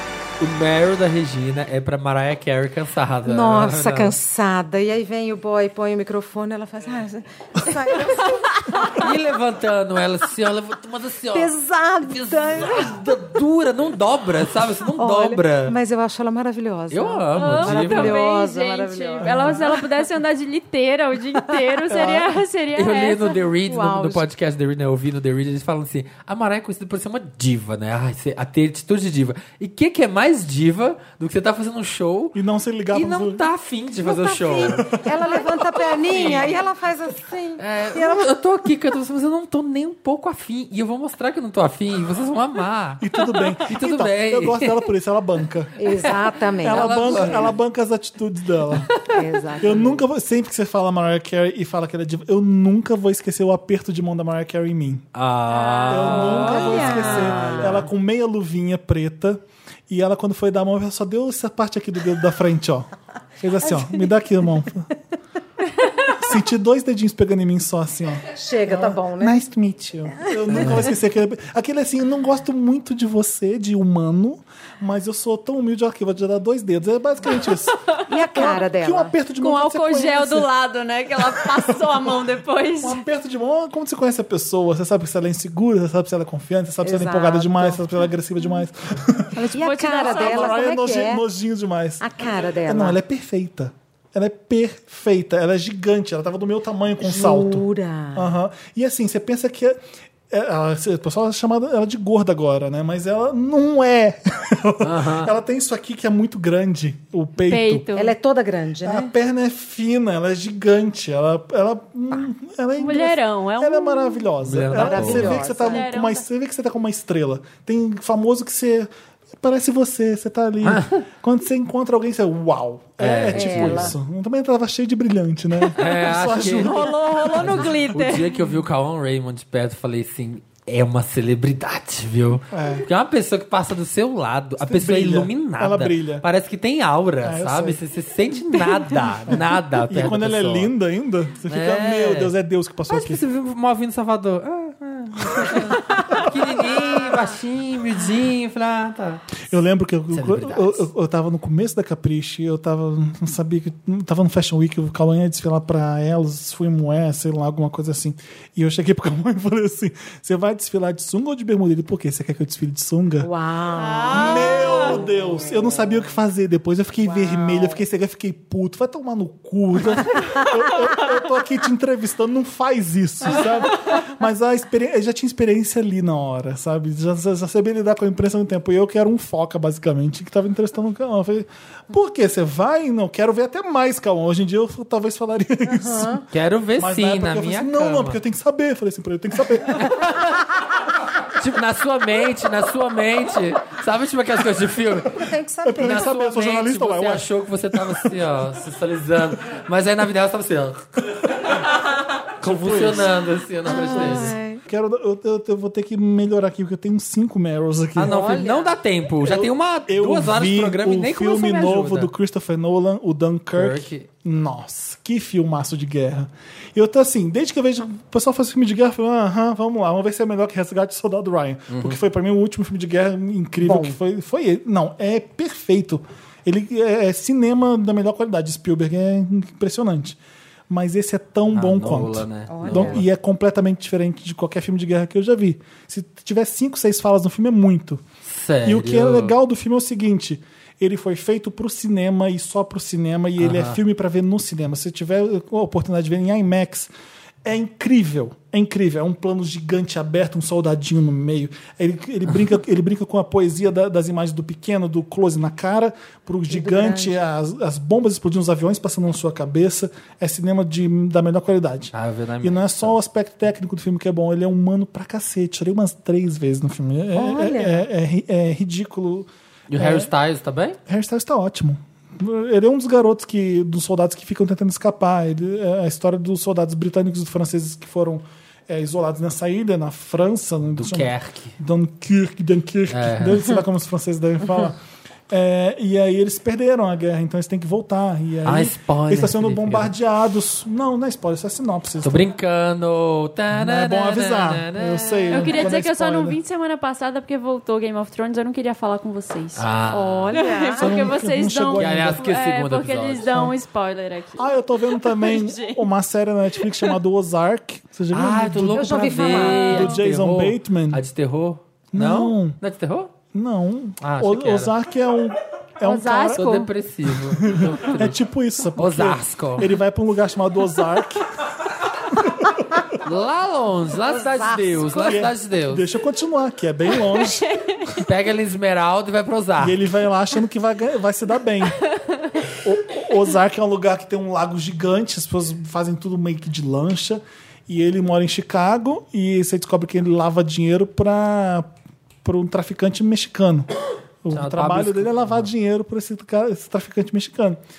O Meryl da Regina é pra Mariah Carey cansada. Nossa, Não. cansada. E aí vem o boy, põe o microfone, ela faz. Ah, sai, E levantando ela assim, ó, levanta- mas assim, ó. pesada. Pesada, dura, não dobra, sabe? Você não Olha, dobra. Mas eu acho ela maravilhosa. Eu amo, Amo diva. também, Maravilhosa, gente. maravilhosa. Ela, se ela pudesse andar de liteira o dia inteiro, seria, assim, seria Eu li essa. no The Read, é O no, no auge. podcast The Read, né? Eu ouvi no The Read, eles falam assim: a Mariah é conhecida por ser uma diva, né? Ai, ser- a ter atitude de diva. E o que, que é mais diva do que você tá fazendo um show E não se ligar e pro- não tá afim de fazer o show? Ela levanta a perninha e ela faz assim. É, E ela- Eu tô aqui cantando, mas eu não tô nem um pouco afim. E eu vou mostrar que eu não tô afim e vocês vão amar. E tudo bem. E tudo Então, bem. Eu gosto dela por isso, ela banca. Exatamente. Ela, Ela banca, banca. ela banca as atitudes dela. Exatamente. Eu nunca vou. Sempre que você fala Mariah Carey e fala que ela é diva, eu nunca vou esquecer o aperto de mão da Mariah Carey em mim. Eu Ah, nunca vou Olha! esquecer. Ela com meia luvinha preta. E ela, quando foi dar a mão, ela só deu essa parte aqui do dedo da frente, ó. Fez assim, ó. Me dá aqui a mão. Senti dois dedinhos pegando em mim só, assim, ó. Chega, tá bom, né? Nice to meet you. Eu nunca vou esquecer aquele. Aquele assim, eu não gosto muito de você, de humano, mas eu sou tão humilde ó, que eu vou te dar dois dedos. É basicamente isso. E a cara Que um dela? aperto de mão. Com quando você álcool gel conhece- do lado, né? Que ela passou a mão depois. Um aperto de mão, como você conhece a pessoa? Você sabe se ela é insegura, você sabe se ela é confiante, você sabe se ela é Exato. empolgada demais, você sabe se ela é agressiva demais. e a vou te dar cara essa dela, bola. Ai, como é que noji- é? nojinho demais. A cara É, Não, dela. ela é perfeita. Ela é perfeita. Ela é gigante. Ela tava do meu tamanho com um salto. Jura. Aham. E assim, você pensa que. é- é- ela- o pessoal chama ela de gorda agora, né? Mas ela não é. Ela tem isso aqui que é muito grande, o peito. Peito. Ela é toda grande, A né? perna é fina, ela é gigante, ela, ela, hum, ela é engra- Mulherão, é um- Ela é maravilhosa. Mulher Ela- da você, vê porra. que você, tá com Mulherão uma, da- você vê que você tá com uma estrela. Tem famoso que você. Parece você, você tá ali. Quando você encontra alguém, você. Uau! É, É, é tipo ela. isso. Eu também tava cheio de brilhante, né? É, Só acho que ajuda. Rolou, rolou no o glitter. dia que eu vi o Kawan Raymond de perto, eu falei assim. É uma celebridade, viu? Porque é uma pessoa que passa do seu lado, a Você pessoa é brilha. iluminada. Ela brilha. Parece que tem aura, Ah, eu sabe? Você, sei. você sente nada, nada. E perto quando da ela é pessoa. linda ainda, você fica, É. meu Deus, é Deus que passou Mas aqui. você viu o Malvino Salvador? Ah, ah. Pequenininho, baixinho, miudinho. Falei, ah, tá. Eu lembro que eu, eu, Celebridades. eu, eu tava no começo da Capricho e eu tava. Não sabia que. não Tava no Fashion Week, o Cauã ia desfilar pra elas, swimwear, sei lá, alguma coisa assim. E eu cheguei pro Cauã e falei assim: você vai desfilar de sunga ou de bermuda? Ele, por quê? Você quer que eu desfile de sunga? Uau. Meu Deus! Eu não sabia o que fazer depois. Eu fiquei vermelho, eu fiquei cega, eu fiquei puto. Vai tomar no cu. Eu, eu- eu tô aqui te entrevistando, não faz isso, sabe? Mas a experiência, eu já tinha experiência ali na hora, sabe? Já, já, já sabia lidar com a imprensa há um tempo. E eu que era um foca, basicamente, que tava entrevistando o Cauã. Eu falei, por quê? Você vai? Não, quero ver até mais, Cauã. Hoje em dia eu talvez falaria isso. Quero ver Mas sim, época na eu falei minha assim, cama. não, não, porque eu tenho que saber. Eu falei assim pra ele, eu tenho que saber. Tipo, na sua mente, na sua mente. Sabe, tipo, aquelas coisas de filme? Tem que Eu saber. nem Na sabia, eu sou sua mente, jornalista, ué, você ué. achou que você tava assim, ó, socializando. Mas aí, na vida real, você tava assim, ó. Convulsionando, assim, na frente dele. Quero, eu, eu- eu vou ter que melhorar aqui, porque eu tenho cinco Meryl's aqui. Ah, não, filho, não dá tempo. Já tem uma, Eu duas horas vi de programa e nem o filme começou a me novo ajuda. do Christopher Nolan, o Dunkirk. Kirk. Nossa, que filmaço de guerra. Eu tô assim, desde que eu vejo o pessoal faz filme de guerra, eu falo, aham, vamos lá, vamos ver se é melhor que Resgate do Soldado Ryan. Uhum. Porque foi pra mim o último filme de guerra incrível que foi, foi ele. Não, é perfeito. Ele é, é cinema da melhor qualidade. Spielberg é impressionante. Mas esse é tão Ah, bom Nolan, quanto. né? Don- Nolan. E é completamente diferente de qualquer filme de guerra que eu já vi. Se tiver cinco, seis falas no filme, é muito. Sério? E o que é legal do filme é o seguinte: ele foi feito pro cinema e só pro cinema, e ele é filme pra ver no cinema. Se tiver a oportunidade de ver em IMAX, é incrível. É incrível. É um plano gigante aberto, um soldadinho no meio. Ele, ele brinca, ele brinca com a poesia da- das imagens do pequeno, do close na cara, É pro gigante, as, as bombas explodindo, os aviões passando na sua cabeça. É cinema de, da melhor qualidade. Ah, eu vi na e não é IMAX, só o aspecto técnico do filme que é bom, ele é humano pra cacete. Chorei umas três vezes no filme. É- é- Olha! é- é, ri- é ridículo. E o É. Harry Styles, tá bem? Harry Styles tá ótimo. Ele é um dos garotos que dos soldados que ficam tentando escapar. Ele- é a história dos soldados britânicos e franceses que foram é, isolados nessa ilha, na França. Do Kerk. Dunkirk, Dunkirk. É. Deve sei lá como os franceses devem falar. É, e aí eles perderam a guerra, então eles têm que voltar. E aí Ah, spoiler, eles estão sendo Felipe. bombardeados. Não, não é spoiler, isso é sinopse. Tô brincando. Não é bom avisar. Eu sei. Eu queria quando é dizer que eu só não spoiler. vim semana passada porque voltou Game of Thrones, eu não queria falar com vocês. Ah. Olha, porque não- não vocês chegou dão. ainda. Que, aliás, que é é, segundo porque episódio. né? eles dão um spoiler aqui. Ah, eu tô vendo também Gente. uma série na Netflix chamada Ozark. Você já viu? Ah, eu tô louco Eu já pra ouvi falar. ver. Do A de Jason terror. Bateman. A de terror? Não. Não é de terror? Não. Ah, achei O- que era. Ozark é um. É um cara, Osasco? Tô depressivo. Tô é triste. tipo isso. sabe por quê? Osasco. Ele vai pra um lugar chamado Ozark. Lá longe, lá na Cidade de Deus, lá na Cidade de Deus. Deixa eu continuar, que é bem longe. Pega ele em Esmeralda e vai pro Zar. e ele vai lá achando que vai, ganhar- vai se dar bem. O, o- Ozark é um lugar que tem um lago gigante, as pessoas fazem tudo meio que de lancha. E ele mora em Chicago e você descobre que ele lava dinheiro pra, pra um traficante mexicano. O Chamado trabalho Pablo dele é lavar dinheiro pra esse, ca- esse traficante mexicano.